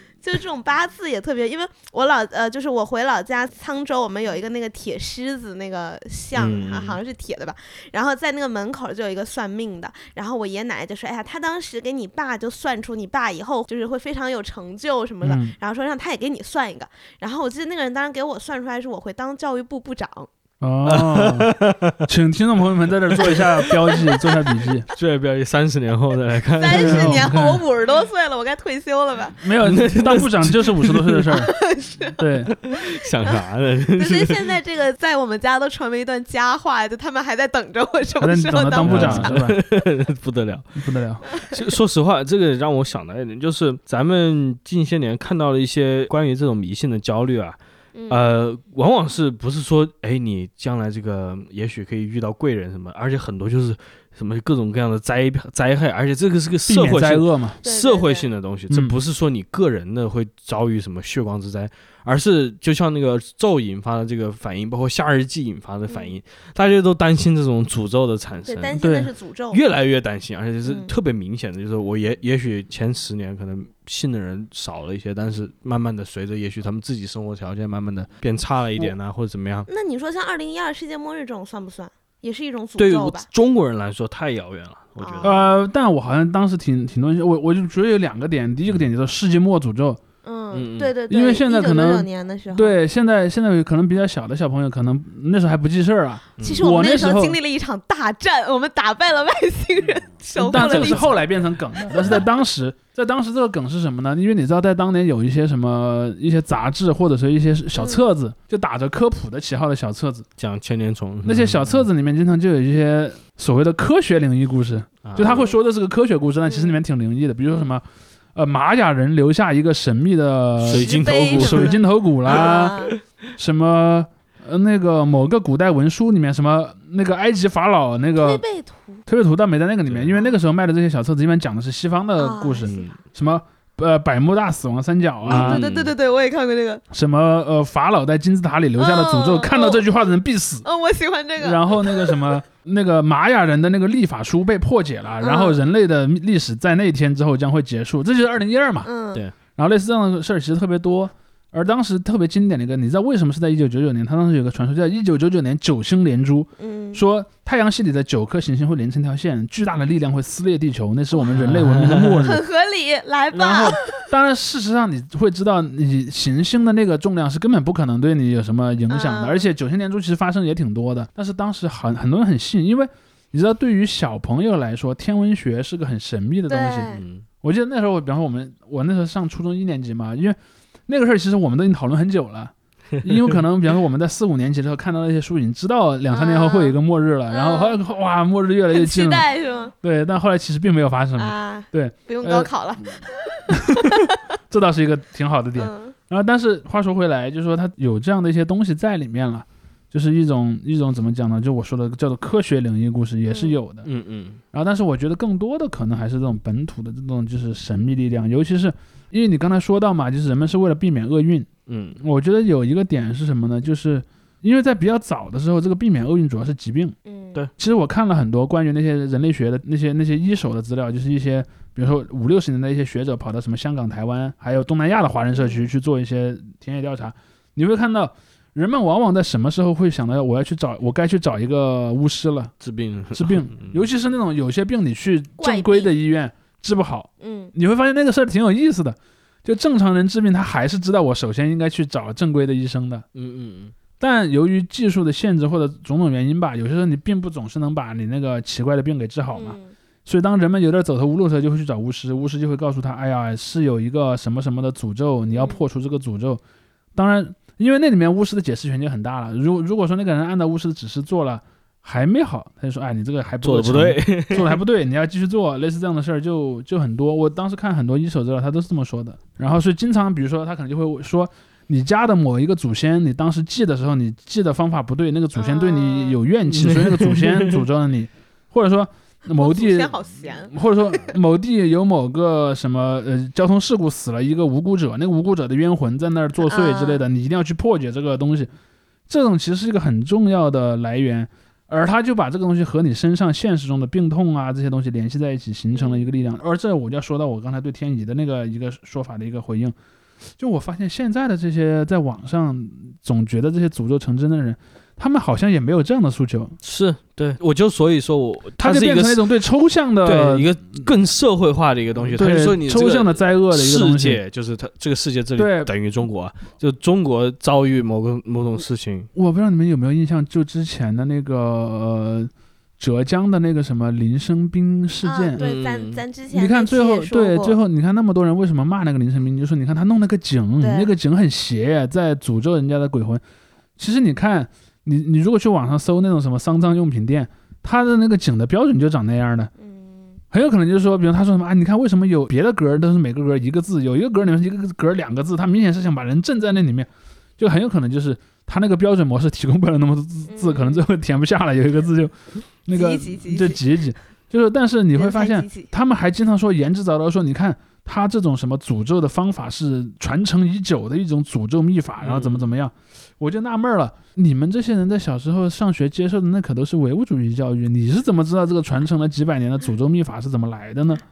就是这种八字也特别，因为我老呃，就是我回老家沧州，我们有一个那个铁狮子那个像，嗯啊好像是铁的吧。然后在那个门口就有一个算命的，然后我爷爷奶奶就说：“哎呀，他当时给你爸就算出你爸以后就是会非常有成就什么的。嗯然后说让他也给你算一个。然后我记得那个人当时给我算出来是我会当教育部部 长。哦， 请听众朋友们在这儿做一下标记，做一下笔记。这不要三十年后再来看。三十 年后我五十多岁了，我该退休了吧？没有当部长就是五十多岁的事儿，对，想啥呢？ 对，所以现在这个在我们家都成为一段佳话，就他们还在等着我什还么在时等候着当部部长长是吧？不得了！不得了， 就说实话，这个让我想到一点，就是咱们近些年看到了一些关于这种迷信的焦虑啊，嗯呃，往往是不是说，哎，你将来这个也许可以遇到贵人什么，而且很多就是什么各种各样的灾灾害，而且这个是个避社免会灾性厄嘛。对对社会对性的东西，嗯这不是说你个人的会遭遇什么血光之灾，而是就像那个咒引发的这个反应，包括夏日祭引发的反应，大家都担心这种诅咒的产嗯对，生。担心的对是诅咒。越来越担心，而且就是哦嗯特别明显的，就是我也也许前十年可能信的人少了一些，但是慢慢的随着也许他们自己生活条件慢慢的变差了一点啊呐，或者怎么样，那你说像二零一二世界末日这种算不算？也是一种诅对于咒吧？中国人来说太遥远了，我觉啊得。呃，但我好像当时挺挺多，我我就觉得有两个点，第一个点叫做世界末诅咒。嗯嗯，嗯对对对，因为现在可能九年的时候，，对，现在现在可能比较小的小朋友，可能那时候还不记事儿啊，其实我我们那那时时候候经历了一场大战，我们打败了外星人，守护但 了这个地是球。 后来变成梗的。但是在当时，在当时这个梗是什么呢？因为你知道，在当年有一些什么一些杂志或者是一些小嗯册子，就打着科普的旗号的小册子，讲千年虫那些小册子里面经常就有一些所谓的科学灵异故事，啊嗯就他会说这是个科学故事，但其实里面挺灵异的，比如说什么，呃，玛雅人留下一个神秘的水晶头石碑骨什么水的晶头骨啦，啊，什么。呃，那个某个古代文书里面，什么那个埃及法老那推个背啊图推背图倒没在那个里面，对因为那个时候卖的这些小册子一般讲的是西方的啊呃故事，嗯什么呃百慕大死亡三角啊，对对对对对，我也看过这个，什么呃法老在金字塔里留下的诅咒，哦看到这句话的人必死。嗯，我喜欢这个，然后那个 什么，那个玛雅人的那个历法书被破解嗯了，然后人类的历史在那一天之后将会结束，这就是二零一二嘛。嗯，对然后类似这样的事儿其实特别多，而当时特别经典的一个，你知道为什么是在一九九九年？它当时有个传说叫一九九九年九星连珠，嗯，说太阳系里的九颗行星会连成一条线，巨大的力量会撕裂地球，那是我们人类文明的末日。很合理，来然吧后，，当然，事实上你会知道，你行星的那个重量是根本不可能对你有什么影响的，嗯而且九星连珠其实发生也挺多的，但是当时很很多人很信，因为你知道，对于小朋友来说，天文学是个很神秘的东西。对嗯我记得那时候我，比方说我们，我那时候上初中一年级嘛，因为那个事儿其实我们都已经讨论很久了。因为可能，比方说我们在四五年级的时候看到那些书，已经知道两三年后会有一个末日了，嗯然后后来哇，末日越来越很期近了，待是吗？对，但后来其实并没有发生，啊，嗯对，不用呃高考了，这倒是一个挺好的点。嗯然后，但是话说回来，就是说它有这样的一些东西在里面了，就是一种一种怎么讲呢？就我说的叫做科学灵异故事也是有的。嗯嗯然后，但是我觉得更多的可能还是这种本土的这种就是神秘力量，尤其是因为你刚才说到嘛，就是人们是为了避免厄运。嗯我觉得有一个点是什么呢？就是因为在比较早的时候，这个避免厄运主要是疾病。嗯，对其实我看了很多关于那些人类学的那些那些一手的资料，就是一些比如说五六十年代一些学者跑到什么香港、台湾，还有东南亚的华人社区去做一些田野调查，你会看到人们往往在什么时候会想到我要去找我该去找一个巫师了治病，治病 尤其是那种有些病你去怪正规病的医院治不好，嗯你会发现那个事儿挺有意思的。就正常人治病，他还是知道我首先应该去找正规的医生的。嗯嗯但由于技术的限制或者种种原因吧，有些时候你并不总是能把你那个奇怪的病给治好嘛。嗯所以当人们有点走投无路的时候，就会去找巫师，巫师就会告诉他，哎呀，是有一个什么什么的诅咒，你要嗯破除这个诅咒。当然，因为那里面巫师的解释权就很大了。如如果说那个人按照巫师的指示做了，还没好，他就说，哎，你这个还做够的不长对， 做的还不对，你要继续做，类似这样的事儿就就很多。我当时看很多一手资料，他都是这么说的。然后是经常，比如说他可能就会说，你家的某一个祖先，你当时祭的时候，你祭的方法不对，那个祖先对你有怨气，啊所以那个祖先诅咒了你，或者说某我祖地先。好闲，或者说某地有某个什么呃交通事故死了一个无辜者，那个无辜者的冤魂在那儿作祟之类的，你一定要去破解这个东西。这种其实是一个很重要的来源，而他就把这个东西和你身上现实中的病痛啊这些东西联系在一起，形成了一个力量。而这我就要说到我刚才对天乙的那个一个说法的一个回应，就我发现现在的这些在网上总觉得这些诅咒成真的人，他们好像也没有这样的诉求， 是对，我就所以说我他它就是一变个成一种对抽象的对一个更社会化的一个东西，他就对说你这抽个象的灾厄的一世个东西。界就是它这个世界这对里等于中国啊，就中国遭遇某个某种事情，我不知道你们有没有印象，就之前的那个呃浙江的那个什么林生斌事件，啊、对，咱嗯咱之前你看那期最后也说对过最后你看那么多人为什么骂那个林晨明，就说你看他弄了个井，对那个井很邪，在诅咒人家的鬼魂。其实你看你你如果去网上搜那种什么丧葬用品店，他的那个井的标准就长那样的，嗯，很有可能就是说，比如他说什么啊，你看为什么有别的格儿都是每个格儿一个字，有一个格儿里面是一个格儿两个字，他明显是想把人震在那里面，就很有可能就是他那个标准模式提供不了那么多字，字可能最后 填不下来，有一个字就那个挤挤挤就挤挤一挤，就是但是你你会发现。他们还经常说言之凿凿说，你看他这种什么诅咒的方法是传承已久的一种诅咒秘法，然后怎么怎么样，我就纳闷儿了，你们这些人在小时候上学接受的那可都是唯物主义教育，你是怎么知道这个传承了几百年的诅咒秘法是怎么来的 呢？